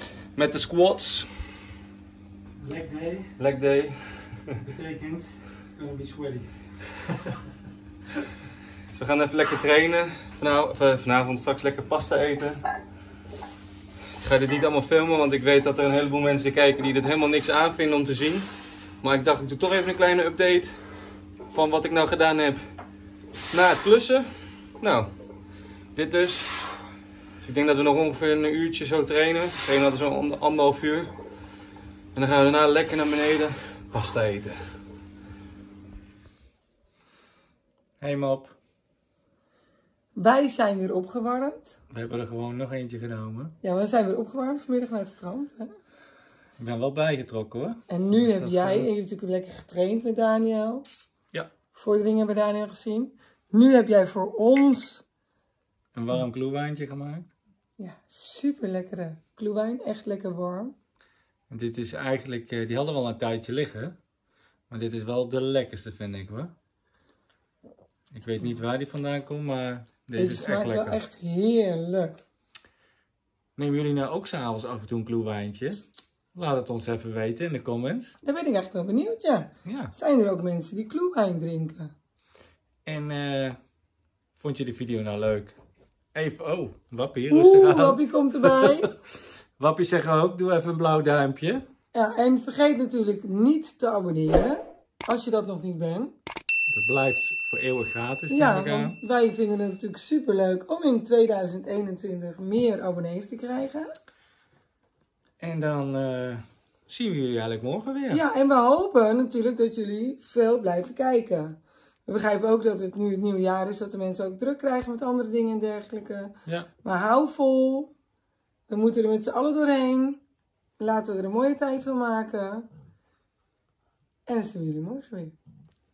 Met de squats. Leg day Leg day. Betekent it's gonna be sweaty. Dus we gaan even lekker trainen. Eh, vanavond straks lekker pasta eten. Ik ga dit niet allemaal filmen, want ik weet dat er een heleboel mensen kijken die dit helemaal niks aanvinden om te zien. Maar ik dacht, ik doe toch even een kleine update van wat ik nou gedaan heb na het klussen. Nou, dit dus. Dus ik denk dat we nog ongeveer een uurtje zo trainen. We trainen altijd zo'n ander- anderhalf uur. En dan gaan we daarna lekker naar beneden pasta eten. Hey mop, Wij zijn weer opgewarmd. we hebben er gewoon nog eentje genomen. Ja, we zijn weer opgewarmd vanmiddag naar het strand. Hè? Ik ben wel bijgetrokken hoor. En nu heb jij, je hebt natuurlijk lekker getraind met Daniel. Ja. Vorderingen bij Daniel gezien. Nu heb jij voor ons Een warm kloewijntje gemaakt. ja, super lekkere kloewijn. Echt lekker warm. En dit is eigenlijk, eh, die hadden we al een tijdje liggen. Maar dit is wel de lekkerste vind ik hoor. Ik weet niet waar die vandaan komt, maar deze, is echt smaakt wel echt heerlijk. Nemen jullie nou ook s'avonds af en toe een kloewijntje? Laat het ons even weten in de comments. Daar ben ik eigenlijk wel benieuwd, ja. Ja. Zijn er ook mensen die kloewijn drinken? En eh, vond je de video nou leuk? Even, oh, Wappie, rustig Oeh, aan. Wappie komt erbij. Wappie zegt ook, doe even een blauw duimpje. ja, en vergeet natuurlijk niet te abonneren. Als je dat nog niet bent. Dat blijft voor eeuwig gratis, Ja, neem ik aan. want wij vinden het natuurlijk super leuk om in 2021 meer abonnees te krijgen. En dan eh, zien we jullie eigenlijk morgen weer. Ja, en we hopen natuurlijk dat jullie veel blijven kijken. We begrijpen ook dat het nu het nieuwe jaar is, dat de mensen ook druk krijgen met andere dingen en dergelijke. Ja. Maar hou vol. We moeten er met z'n allen doorheen. Laten we er een mooie tijd van maken. En dan zien we jullie morgen weer.